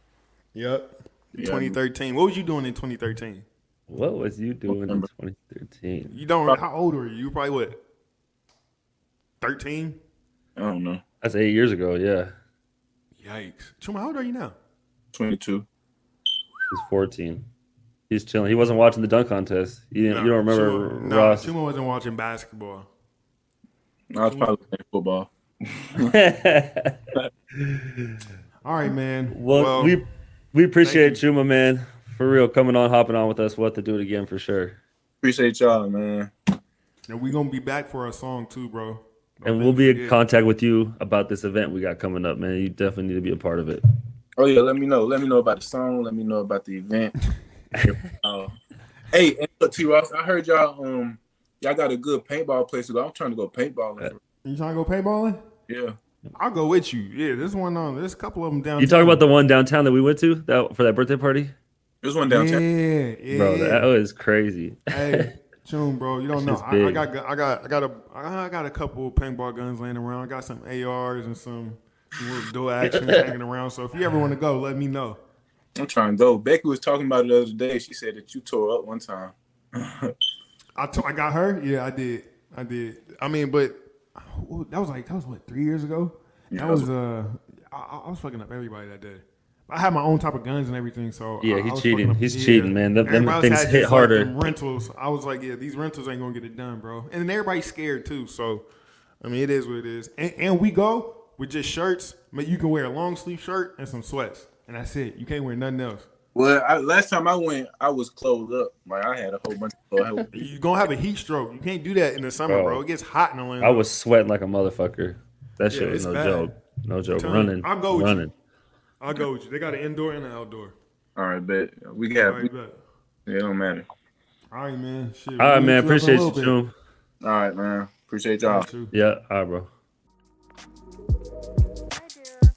Yep. Yeah. 2013. What was you doing in 2013? What was you doing in 2013? You don't. How old were you? You were probably what? 13. I don't know. That's eight years ago. Yeah, Yikes. Chuma, how old are you now? Twenty two. he's 14. He's chilling. He wasn't watching the dunk contest. You, didn't, you don't remember Chuma, no, Ross? Chuma wasn't watching basketball. I was probably playing football. All right, man. well, we we appreciate Chuma, man, for real, coming on, hopping on with us. We'll have to do it again for sure. Appreciate y'all, man. and we gonna be back for a song too, bro. Don't And we'll be in forget. contact with you about this event we got coming up, man. You definitely need to be a part of it. Oh yeah, let me know. Let me know about the song. Let me know about the event. Uh, hey, and look, T Ross, I heard y'all um y'all got a good paintball place to go. I'm trying to go paintballing. You trying to go paintballing? Yeah. I'll go with you. Yeah, there's one on. There's a couple of them down. You talking about the one downtown that we went to that for that birthday party, There's one downtown. Yeah, yeah. bro? That was crazy. hey, Tune, bro. You don't know. I, I got, I got, I got a, I got a couple paintball guns laying around. I got some ARs and some little dual action hanging around. So if you ever want to go, let me know. I'm trying to go. Becky was talking about it the other day. She said that you tore up one time. I, to- I got her. Yeah, I did. I did. I mean, but that was like that was what three years ago. Yeah, that that was- was uh, I, I was fucking up everybody that day. I had my own type of guns and everything, so Yeah, I, he I was cheating. fucking up- He's cheating, man. Them- them things hit just, like, harder. them rentals. I was like, yeah, these rentals ain't gonna get it done, bro. And then everybody's scared too. So, I mean, it is what it is. And, and we go with just shirts. But you can wear a long sleeve shirt and some sweats, and that's it. You can't wear nothing else. Well, I, last time I went, I was closed up. Like I had a whole bunch of clothes. You're gonna have a heat stroke. You can't do that in the summer, Bro. bro. It gets hot in Orlando. I was sweating like a motherfucker. That shit Yeah, was it's no bad. joke. No joke. telling you, Running. I'll go with you. running. I'll go with you. They got an indoor and an outdoor. All right, bet we got. All right, bet. it don't matter. All right, man. Shit, All right, man. hit you up in a Appreciate you, little bit. June. All right, man. Appreciate y'all. too. Yeah. All right, bro.